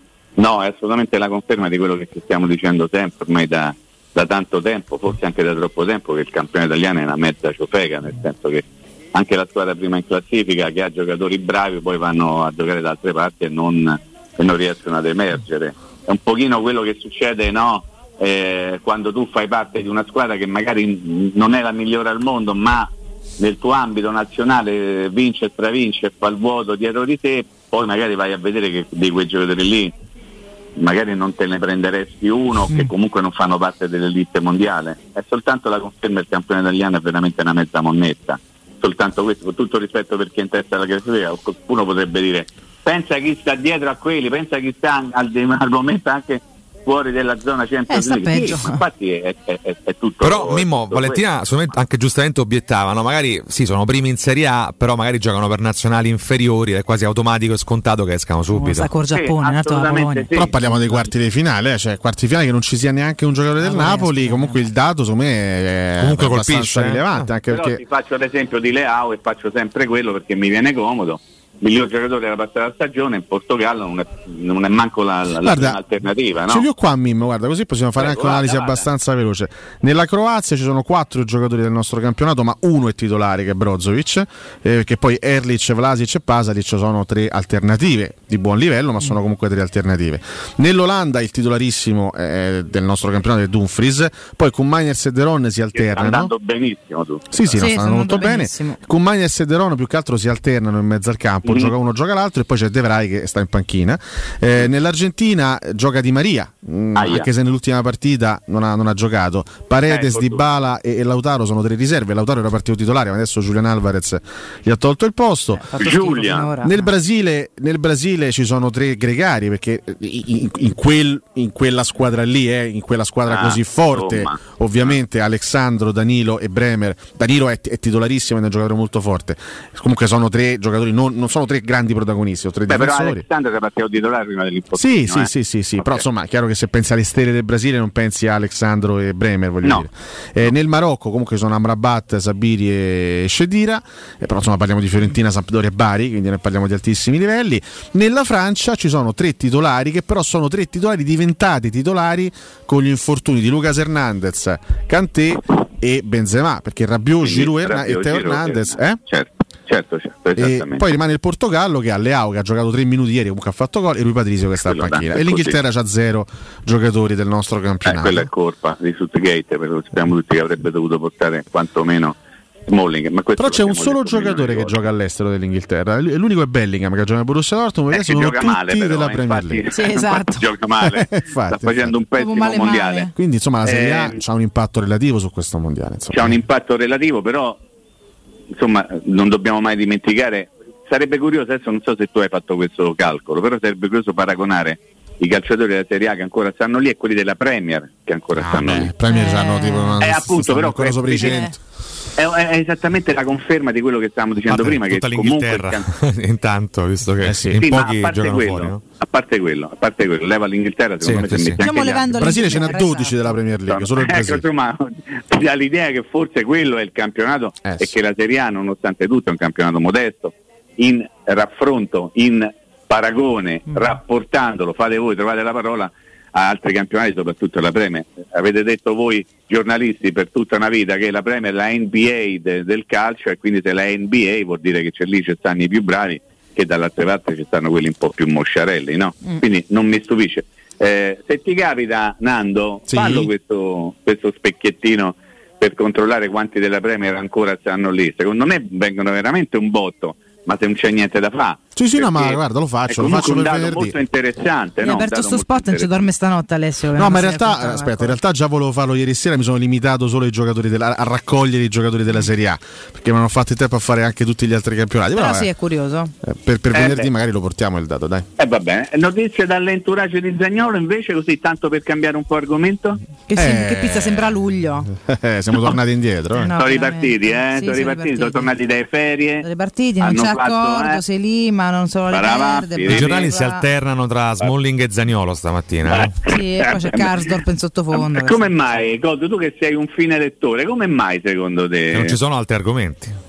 No, è assolutamente la conferma di quello che ci stiamo dicendo sempre, ormai da, da tanto tempo, forse anche da troppo tempo, che il campione italiano è una mezza ciofeca, nel senso che anche la squadra prima in classifica che ha giocatori bravi poi vanno a giocare da altre parti e non, e non riescono ad emergere. È un pochino quello che succede no? Eh, quando tu fai parte di una squadra che magari non è la migliore al mondo, ma nel tuo ambito nazionale eh, vince e stravince e fa il vuoto dietro di te, poi magari vai a vedere che di quei giocatori lì magari non te ne prenderesti uno che Mm. comunque non fanno parte dell'elite mondiale. È soltanto la conferma del campione italiano è veramente una mezza monnetta. Soltanto questo, con tutto rispetto per chi è in testa alla classifica, qualcuno potrebbe dire pensa chi sta dietro a quelli, pensa chi sta an- al, al momento anche fuori della zona Eh, Champions sta League. Sì, peggio. ma infatti è, è- è- è tutto. Però, è Mimmo, tutto Valentina sicuramente anche giustamente obiettava: no? magari sì, sono primi in Serie A, però magari giocano per nazionali inferiori. Ed è quasi automatico e scontato che escano Oh, subito. sta col questo. Sì, Giappone, un attimo la assolutamente Polonia. sì. Però parliamo dei quarti di finale, eh, cioè quarti di finale che non ci sia neanche un giocatore del Ah, vabbè, Napoli, aspetta. comunque il dato secondo me è Comunque abbastanza colpisce, eh. rilevante, anche Però perché ti faccio l'esempio di Leao e faccio sempre quello perché mi viene comodo. Miglior giocatore della passata stagione in Portogallo non è, non è manco la, la- la prima alternativa, no? Eh, Ce li ho qua, Mimmo. Guarda, così possiamo fare Prego, anche un'analisi vada, vada. abbastanza veloce. Nella Croazia ci sono quattro giocatori del nostro campionato, ma uno è titolare che è Brozovic, eh, che poi Erlic, Vlasic e Pasalic sono tre alternative di buon livello, ma sono comunque tre alternative. Nell'Olanda il titolarissimo eh, del nostro campionato è Dumfries, poi con Miners e Deron si Che sta alternano. andando benissimo tu. Sì, sì, no, Sì, stanno stanno molto andando bene. benissimo. Con Magnes e Derono più che altro si alternano in mezzo al campo, Mm-hmm. gioca uno, gioca l'altro e poi c'è De Vrij che sta in panchina. Eh, Nell'Argentina eh, gioca Di Maria, mm, Aia. anche se nell'ultima partita non ha, non ha giocato. Paredes, Ecco tu. Di Bala e, e Lautaro sono tre riserve. Lautaro era partito titolare, ma adesso Julian Alvarez gli ha tolto il posto. Eh. Ha fatto schifo Giulia, finora. Nel Brasile, nel Brasile ci sono tre gregari perché in, in quel- in quella squadra lì, eh, in quella squadra Ah, così forte, insomma. ovviamente Alessandro, Danilo e Bremer. Danilo è, è titolarissimo ed è un giocatore molto forte. Comunque sono tre giocatori, non, non sono tre grandi protagonisti, sono tre Beh, però difensori. Alessandro era partito titolare prima eh. dell'importante. Sì, sì, sì, sì, sì. però insomma è chiaro che se pensi alle stelle del Brasile non pensi a Alexandro e Bremer, voglio No. dire. Eh, Nel Marocco comunque sono Amrabat, Sabiri e Shedira, eh, però insomma parliamo di Fiorentina, Sampdoria e Bari, quindi ne parliamo di altissimi livelli. Nella Francia ci sono tre titolari che però sono tre titolari diventati titolari con gli infortuni di Lucas Hernandez, Kanté e Benzema, perché Rabiot, Quindi, Giroud Erna- Rabiot, e Teo Giroud, Hernandez. Erna- eh? Certo, certo, certo, E esattamente. poi rimane il Portogallo che ha Leao che ha giocato 3 minuti ieri, comunque ha fatto gol, e lui Patrizio che sta in Quello panchina. dai, E così. l'Inghilterra c'ha zero giocatori del nostro Eh, campionato. quella è colpa di Sutgate, perché lo sappiamo tutti che avrebbe dovuto portare quantomeno Smalling. Ma questo Però c'è lo un abbiamo solo detto milioni giocatore di che volte. gioca all'estero dell'Inghilterra, l- l'unico è Bellingham che gioca nel Borussia Dortmund, Eh, perché che sono gioca tutti male, però, della eh, Premier infatti- League. Sì, esatto. infatti gioca male, Eh, infatti, sta facendo un Proprio pessimo male, mondiale. male. Quindi insomma la Serie A Eh, ha un impatto relativo su questo mondiale. Insomma. Eh, C'è un impatto relativo, però insomma non dobbiamo mai dimenticare. Sarebbe curioso, adesso non so se tu hai fatto questo calcolo, però sarebbe curioso paragonare i calciatori della Serie A che ancora stanno lì e quelli della Premier che ancora Ah, stanno lì. Eh, Premier hanno tipo una, Eh, appunto, stanno però ancora sopra i questi- 100. È, è- è esattamente la conferma di quello che stavamo dicendo Vabbè, prima, che tutta comunque il l'Inghilterra, can- intanto, visto che Eh sì. in Sì, ma pochi a parte, giocano quello, fuori. No? a parte quello, a parte quello, leva l'Inghilterra secondo Sì, me se sì, sì. metti anche Stiamo gli Il levando Brasile ce n'ha l'Inghilterra, 12 della esatto. Premier League, solo il Eh, Brasile. insomma, ti dà l'idea che forse quello è il campionato Eh, e sì. che la Serie A, nonostante tutto, è un campionato modesto, in raffronto, in paragone, Mm. rapportandolo, fate voi, trovate la parola a altri campionati, soprattutto la Premier. Avete detto voi giornalisti per tutta una vita che la Premier è la NBA de- del calcio e quindi se la NBA vuol dire che c'è lì ci stanno i più bravi che dall'altra parte ci stanno quelli un po' più mosciarelli, no? Mm. Quindi non mi stupisce. Eh, se ti capita, Nando, Sì. fallo questo, questo specchiettino per controllare quanti della Premier ancora stanno lì. Secondo me vengono veramente un botto, ma se non c'è niente da fare. Sì, sì, no, ma perché guarda, lo faccio, è lo faccio comunque un per dato venerdì. molto interessante. Io no? ho Un aperto dato sto molto spot e non ci interessante. dorme stanotte Alessio. che No, non ma in si realtà, eh, racconta aspetta, in qualcosa. realtà già volevo farlo ieri sera, mi sono limitato solo ai giocatori della, a raccogliere i giocatori della Serie A, perché non ho fatto il tempo a fare anche tutti gli altri campionati. Però, Però sì, eh, è curioso. eh, per, per Eh, venerdì beh. magari lo portiamo il dato, dai. Eh, va bene. Notizie dall'entourage di Zagnolo invece, così tanto per cambiare un po' argomento? Che, sem- Eh. che pizza sembra luglio. Eh, Siamo tornati indietro. eh. No, sono veramente. ripartiti, eh? Sì, sono ripartiti, sono tornati dalle ferie. Sono ripartiti, non Hanno c'è fatto, accordo, eh, si lima, non sono le Baravanti, verde. eh. bla I bla giornali bla. si alternano tra Smalling e Zaniolo stamattina. eh. Sì, e poi c'è Karsdorp in sottofondo. Come mai, Godo, tu che sei un fine lettore, come mai secondo te? E Non ci sono altri argomenti.